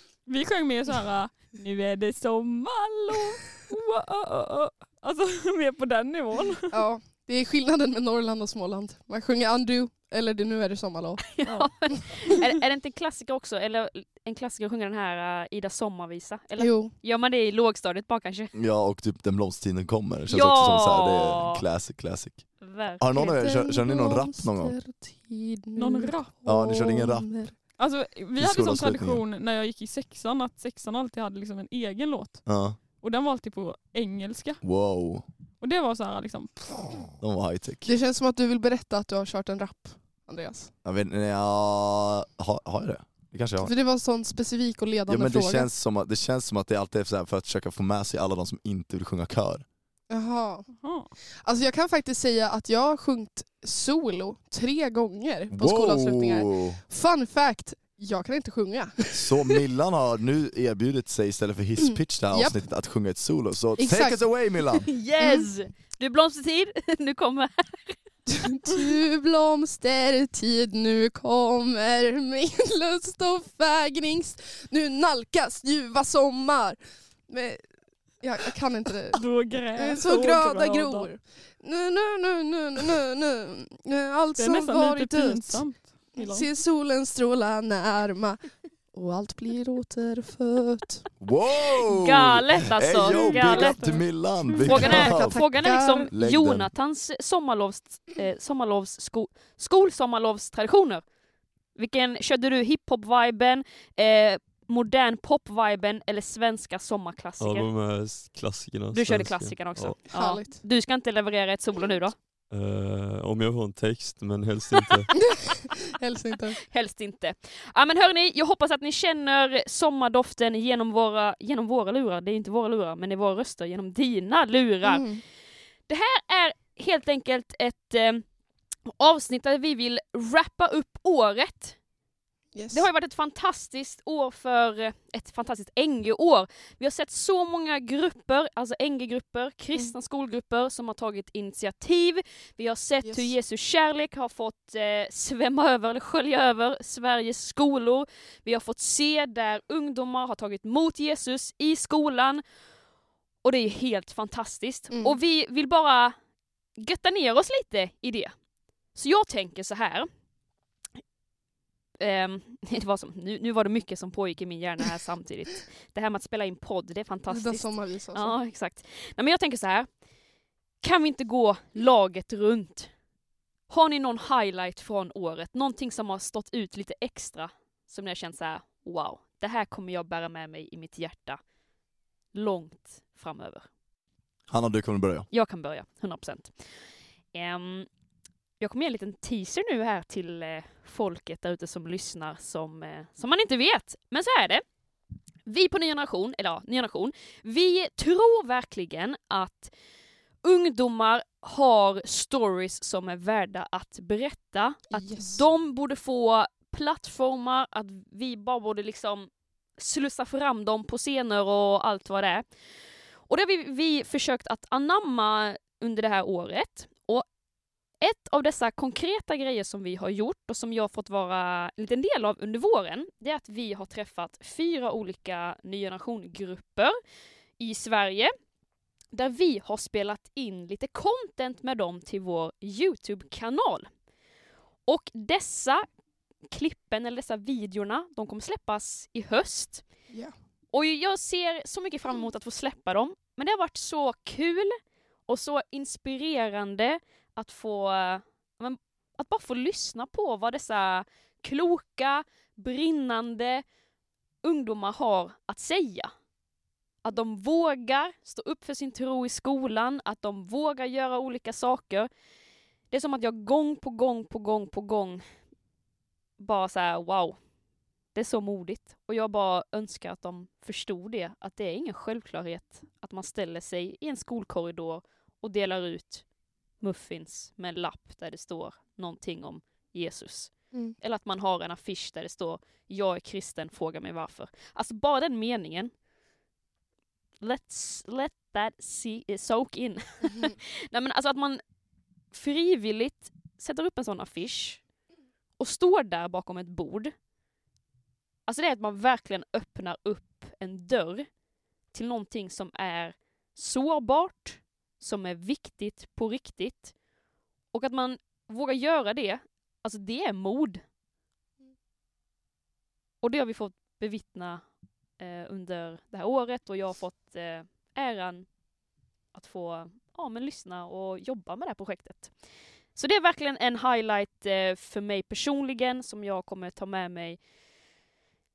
Vi sjöng mer såhär, nu är det sommarlov. Wow. Alltså mer på den nivån. Ja, det är skillnaden med Norrland och Småland. Man sjunger undo, eller det, nu är det sommarlov. Ja. är, är det inte en klassiker också? Eller en klassiker att sjunga den här uh, Ida sommarvisa? Eller Jo, gör man det i lågstadiet bara kanske? Ja och typ Den blomstertiden kommer. Det känns Ja! också som så här, det är classic classic. Verkligen. Har någon av er, kör, kör ni någon rap någon gång? Någon rap. Ja, ni körde ingen rap. Alltså, vi hade sån tradition när jag gick i sexan att sexan alltid hade liksom en egen låt. Ja. Och den var alltid på engelska. Wow, Och det var så här liksom, de var high tech. Det känns som att du vill berätta att du har kört en rap, Andreas. Jag vet, ja, har, har jag det? Det kanske jag har. För det var en sån specifik och Ja ledande men det fråga. känns, som att, det känns som att det alltid är så här för att försöka få med sig alla de som inte vill sjunga kör. Jaha. aha. Alltså jag kan faktiskt säga att jag har sjungit solo tre gånger på skolavslutningar. Wow. Fun fact, jag kan inte sjunga. Så Millan har nu erbjudit sig istället för hisspitch det här Japp. avsnittet att sjunga ett solo. Så Exakt. take us away Millan! Yes! Du blomstertid, nu kommer Du blomstertid, nu kommer min lust och fägnings. Nu nalkas ljuva sommar. Men jag, jag kan inte det. Då gräs Så och gröda gror. Nu, nu, nu, nu, nu, nu, nu. Allt Det är som nästan varit lite dött. pinsamt. Milan. Se solen stråla närma och allt blir återfött. Wow! galet alltså. Hey yo, big galet. up till Millan! Big Frågan är, up. frågan är liksom Lägg den. Jonathans sommarlovs, eh, sommarlovs sko, skolsommarlovstraditioner. Vilken, körde du hiphop-viben, eh, modern pop-viben eller svenska Ja, sommarklassiker? de är klassikerna. du körde klassikerna också? Ja. Ja. Härligt. Du ska inte leverera ett solo nu då? Eh, om jag får en text, men helst inte. Helst inte. Helst inte. Ja men hörni, jag hoppas att ni känner sommardoften genom våra, genom våra lurar. Det är inte våra lurar, men det är våra röster genom dina lurar. Mm. är helt enkelt ett eh, avsnitt där vi vill wrappa upp året. Yes. Det har ju varit ett fantastiskt år för eh, ett fantastiskt NG-år. Vi har sett så många grupper, alltså NG-grupper, kristna skolgrupper som har tagit initiativ. Vi har sett Yes. hur Jesu kärlek har fått eh, svämma över, eller skölja över Sveriges skolor. Vi har fått se där ungdomar har tagit emot Jesus i skolan. Och det är helt fantastiskt. Mm. Och vi vill bara götta ner oss lite i det. Så jag tänker så här. Ehm, det var som, nu, nu var det mycket som pågick i min hjärna här samtidigt. Det här med att spela in podd, det är Det där fantastiskt. sommarvis alltså. Ja, exakt. Nej, men jag tänker så här. kan vi inte gå laget runt? Har ni någon highlight från året? Någonting som har stått ut lite extra? Som ni har känt så här, wow, det här kommer jag bära med mig i mitt hjärta långt framöver. Hanna du kommer börja. Jag kan börja, 100%. Um, jag kommer ge en liten teaser nu här till eh, folket där ute som lyssnar som, eh, som man inte vet. Men så är det. Vi på Ny Generation, eller ja, Ny Generation, vi tror verkligen att ungdomar har stories som är värda att berätta. Att Yes. de borde få plattformar, att vi bara borde liksom slussa fram dem på scener och allt vad det är. Och det har vi, vi försökt att anamma under det här året. Ett av dessa konkreta grejer som vi har gjort och som jag fått vara en liten del av under våren, det är att vi har träffat fyra olika ny generation-grupper i Sverige där vi har spelat in lite content med dem till vår Youtube-kanal. Och dessa klippen, eller dessa videorna, de kommer släppas i höst. Ja. Och jag ser så mycket fram emot att få släppa dem. Men det har varit så kul och så inspirerande att få, men, att bara få lyssna på vad dessa kloka, brinnande ungdomar har att säga. Att de vågar stå upp för sin tro i skolan, att de vågar göra olika saker. Det är som att jag gång på gång på gång på gång bara så här: wow, det är så modigt. Och jag bara önskar att de förstod det, att det är ingen självklarhet att man ställer sig i en skolkorridor och delar ut muffins med en lapp där det står någonting om Jesus. Mm. Eller att man har en affisch där det står “Jag är kristen, fråga mig varför”. Alltså bara den meningen. Let's let that see, eh, soak in. Nej men alltså att man frivilligt sätter upp en sån affisch och står där bakom ett bord. Alltså det är att man verkligen öppnar upp en dörr till någonting som är sårbart, som är viktigt på riktigt. Och att man vågar göra det, alltså det är mod. Och det har vi fått bevittna eh, under det här året och jag har fått eh, äran att få ja, men lyssna och jobba med det här projektet. Så det är verkligen en highlight eh, för mig personligen som jag kommer ta med mig